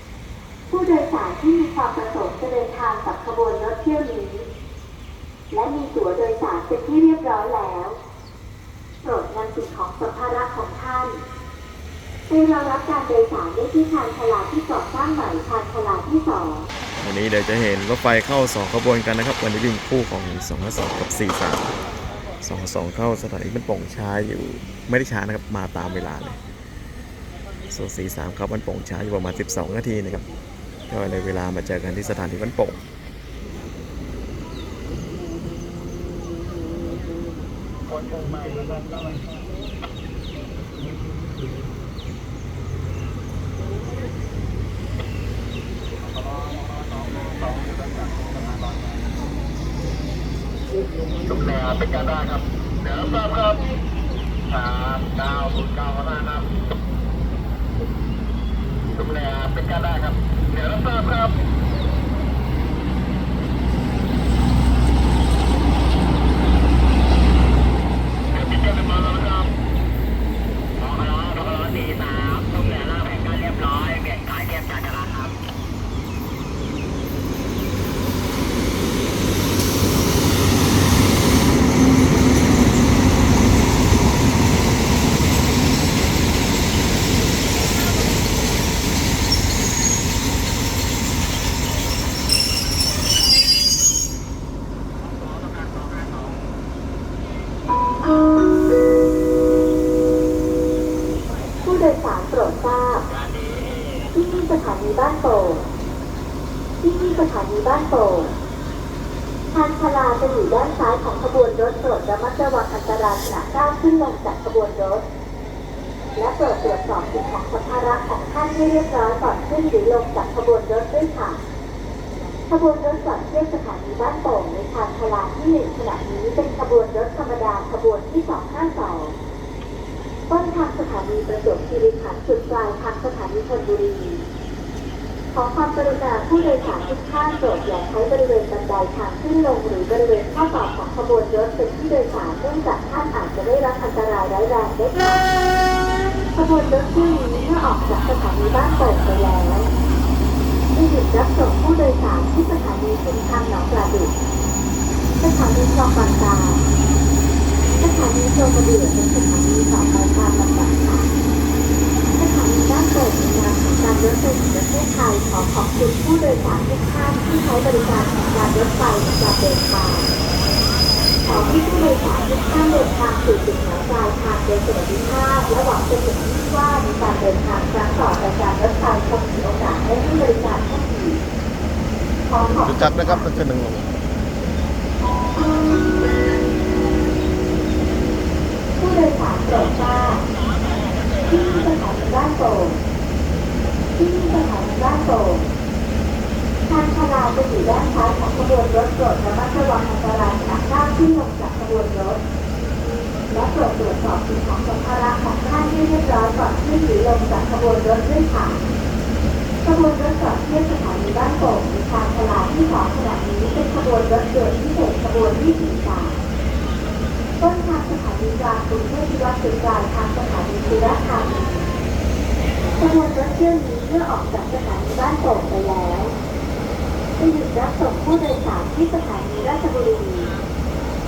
ผู้โดยสารที่มีความประสงค์จะเดินทางกับขบวนรถเที่ยวนี้ และมีตั๋วโดยสารเป็นที่เรียบร้อยแล้ว โปรดนำสิ่งของสัมภาระของท่านไปรอรับการโดยสารได้ที่ชานชาลาที่ก่อสร้างใหม่ชานชาลาที่สองวันนี้เดี๋ยวจะเห็นรถไฟเข้า 2 ขบวนกันนะครับ วันนี้วิ่งคู่ของ252กับ 43 22 เข้าสถานีมันป่งช้าอยู่ ไม่ได้ช้านะครับ มาตามเวลาเลย ส่วน43ครับมันโป่งช้าอยู่ประมาณ 12 นาทีนะครับก็เลยเวลามาเจอกันที่สถานีมันโป่งชุมแนวเป็นการได้ครับเหนือทราบครับสามเก้าศูนย์เก้าห้าครับ ดูแลเป็นการได้ครับเหนือทราบครับเดี๋ยวพี่เจเป็นมาแล้วนะครับรอรอรอรอสี่สามชุมแนวหน้าแผงการเรียบร้อยเปลี่ยนขายเทียบจานจราครับ ผู้โดยสารโปรดทราบ ที่ นี่สถานีบ้านโป่งที่นี่สถานีบ้านโป่งทางชลาจะอยู่ด้านซ้ายของขบวนรถโปรดระมัดระวังอันตรายขณะก้าวขึ้นลงจากขบวนรถ และโปรดตรวจสอบสิ่งของสัมภาระของท่านให้เรียบร้อยก่อนขึ้นหรือลงจากขบวนรถด้วยค่ะขบวนรถจอดเทียบสถานีบ้านโป่งในทางชลาที่หนึ่งขณะนี้เป็นขบวนรถธรรมดาขบวนที่ 252 ต้นทางสถานีประจวบคีรีขันธ์จุดปลายทางสถานีชลบุรี ขอความกรุณาผู้โดยสารทุกท่านโปรดอย่าใช้บริเวณบันไดทางขึ้นลงหรือบริเวณข้อต่อของขบวนรถเป็นที่โดยสารเนื่องจากท่านอาจจะได้รับอันตรายร้ายแรงได้ขบวนรถเที่ยวนี้เมื่อออกจากสถานีบ้านโป่งไปแล้วจะหยุดรับส่งผู้โดยสารที่สถานีชุมทางหนองปลาดุกสถานีคลองบางจาสถานีโชว์กระเดือเป็นสถานีต่อไปตามลำดับ คุณผู้โดยสารทุกท่านที่ใช้บริการของการรถไฟในการเดินทางขอให้ผู้โดยสารทุกท่านเดินทางสู่จุดหมายปลายทางโดยสวัสดิภาพและหวังเป็นอย่างยิ่งว่าในการเดินทางครั้งต่อไปการรถไฟคงมีโอกาสได้ให้บริการท่านอีขอขอบรู้จักนะครับรถคันหนึ่งลงผู้โดยสารโปรดทราบที่สถานีบ้านโป่งที่นี่สถานีบ้านโป่ง ทางชาลาจะอยู่ด้านซ้ายของขบวนรถโปรดระมัดระวังอันตรายขณะก้าวขึ้นลงจากขบวนรถ และโปรดตรวจสอบสิ่งของสัมภาระของท่านให้เรียบร้อยก่อนขึ้นหรือลงจากขบวนรถด้วยค่ะขบวนรถจอดเทียบสถานีบ้านโป่งในทางชาลาที่สองขณะนี้เป็นขบวนรถด่วนพิเศษขบวนที่สี่สามต้นทางสถานีกลางกรุงเทพวิวัฒน์จุกลางทางสถานีสุราษฎร์ธานีขบวนรถเที่ยวนี้เมื่อออกจากสถานีบ้านโป่งไปแล้ว จะหยุดรับส่งผู้โดยสารที่สถานีราชบุรี